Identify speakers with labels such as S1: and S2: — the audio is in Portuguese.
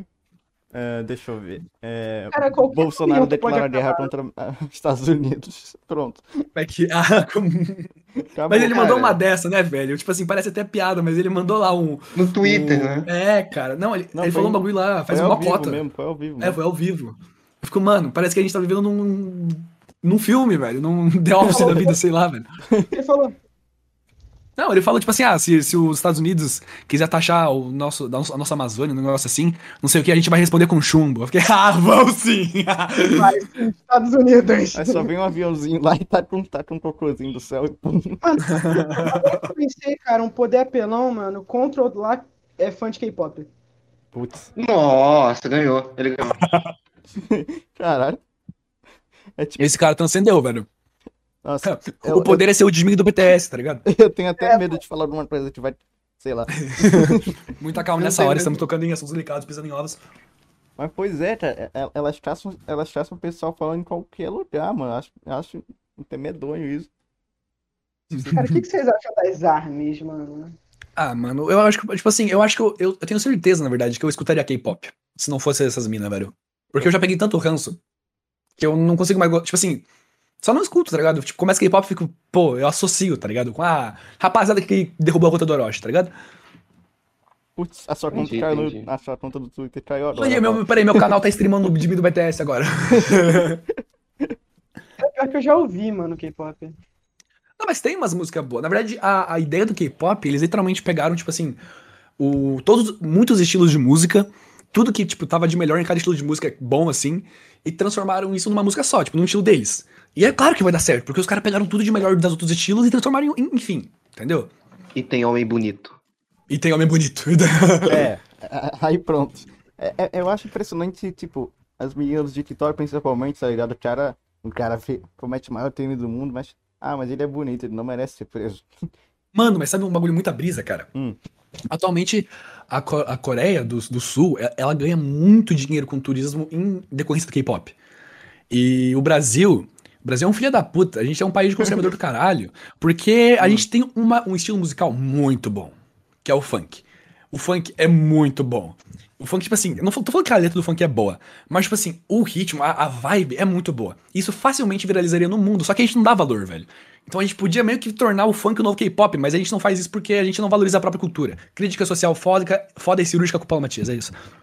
S1: É, deixa eu ver. É,
S2: Cara, qualquer
S1: Bolsonaro
S2: momento pode
S1: declara guerra contra os Estados Unidos. Pronto.
S3: Como é que- Ah, como-
S1: Tá Acabou.
S3: Mas ele mandou
S4: cara.
S3: uma dessa, né, velho? Tipo assim, parece até piada, mas ele mandou lá um.
S4: No Twitter,
S3: um-
S4: né?
S3: É, cara. Não, ele,
S1: Não,
S3: ele
S1: foi-
S3: falou um bagulho lá, faz
S1: Foi ao
S3: uma
S1: vivo
S3: cota.
S1: mesmo, né? foi ao vivo.
S3: É, foi ao vivo. Eu fico, mano, parece que a gente tá vivendo num. num filme, velho. Num The Office da vida, sei lá, velho.
S2: Ele falou,
S3: Não, ele falou, tipo assim, ah, se, se os Estados Unidos quiser taxar o nosso, da nossa- a nossa Amazônia, um negócio assim, não sei o que, a gente vai responder com chumbo. Eu fiquei, ah, vamos sim!
S2: Estados Unidos.
S1: Aí só vem um aviãozinho lá e taca um, taca um cocôzinho do céu e pum.
S2: Eu pensei, cara, um poder apelão, mano, contra o lá é fã de K-pop.
S1: Putz,
S4: Nossa, ganhou. Ele ganhou.
S1: caralho. É tipo,
S3: Esse cara transcendeu, velho.
S1: nossa,
S3: O poder é ser o Jimmy do BTS, tá ligado?
S1: eu, eu tenho
S4: É,
S1: até medo de falar alguma coisa que vai, sei lá.
S3: Muita calma
S4: Não
S3: nessa
S4: tem
S3: hora,
S4: mesmo.
S3: estamos tocando em assuntos delicados, pisando em ovos.
S1: Mas pois é, cara, e- elas traçam, elas traçam o pessoal falando em qualquer lugar, mano. Acho, acho até medonho isso.
S2: Cara, o que, que vocês acham das armas, mano?
S3: Ah, mano, eu acho que, tipo assim, eu acho que eu, eu, eu tenho certeza, na verdade, que eu escutaria K-pop. Se não fosse essas minas, velho. Porque eu já peguei tanto ranço que eu não consigo mais. go- Tipo assim, só não escuto, tá ligado? Tipo, começa K-pop e fico, pô, eu associo, tá ligado? Com a rapaziada que derrubou a conta do Orochi, tá ligado?
S1: Putz, a sua conta
S4: Entendi,
S1: caiu no-
S4: entendi.
S1: a sua conta do Twitter caiu agora.
S3: Peraí, meu, peraí, meu canal tá streamando o Jimmy do BTS agora.
S2: É pior que eu já ouvi, mano, K-pop.
S3: Não, mas tem umas músicas boas. Na verdade, a, a ideia do K-pop, eles literalmente pegaram, tipo assim, o, todos, muitos estilos de música, tudo que, tipo, tava de melhor em cada estilo de música bom, assim, e transformaram isso numa música só, tipo, num estilo deles. E é claro que vai dar certo, porque os caras pegaram tudo de melhor dos outros estilos e transformaram em, enfim, entendeu?
S4: E tem homem bonito.
S3: E tem homem bonito.
S1: É, a- aí pronto. É- é- eu acho impressionante, tipo, as meninas de TikTok, principalmente, tá ligado? O cara, o cara fe- promete o maior time do mundo, mas. Ah, mas ele é bonito, ele não merece ser preso.
S3: Mano, mas sabe um bagulho muita brisa, cara?
S1: Hum.
S3: Atualmente, a, Co- a Coreia do, do Sul, e- ela ganha muito dinheiro com turismo em decorrência do K-pop. E o Brasil, o Brasil é um filho da puta, a gente é um país conservador do caralho, porque a gente tem uma- um estilo musical muito bom, que é o funk. O funk é muito bom. O funk, tipo assim, eu não fal- tô falando que a letra do funk é boa, mas, tipo assim, o ritmo, a, a vibe é muito boa. Isso facilmente viralizaria no mundo, só que a gente não dá valor, velho. Então a gente podia meio que tornar o funk o novo K-pop, mas a gente não faz isso porque a gente não valoriza a própria cultura. Crítica social foda, foda e cirúrgica com o Paulo Matias, é isso.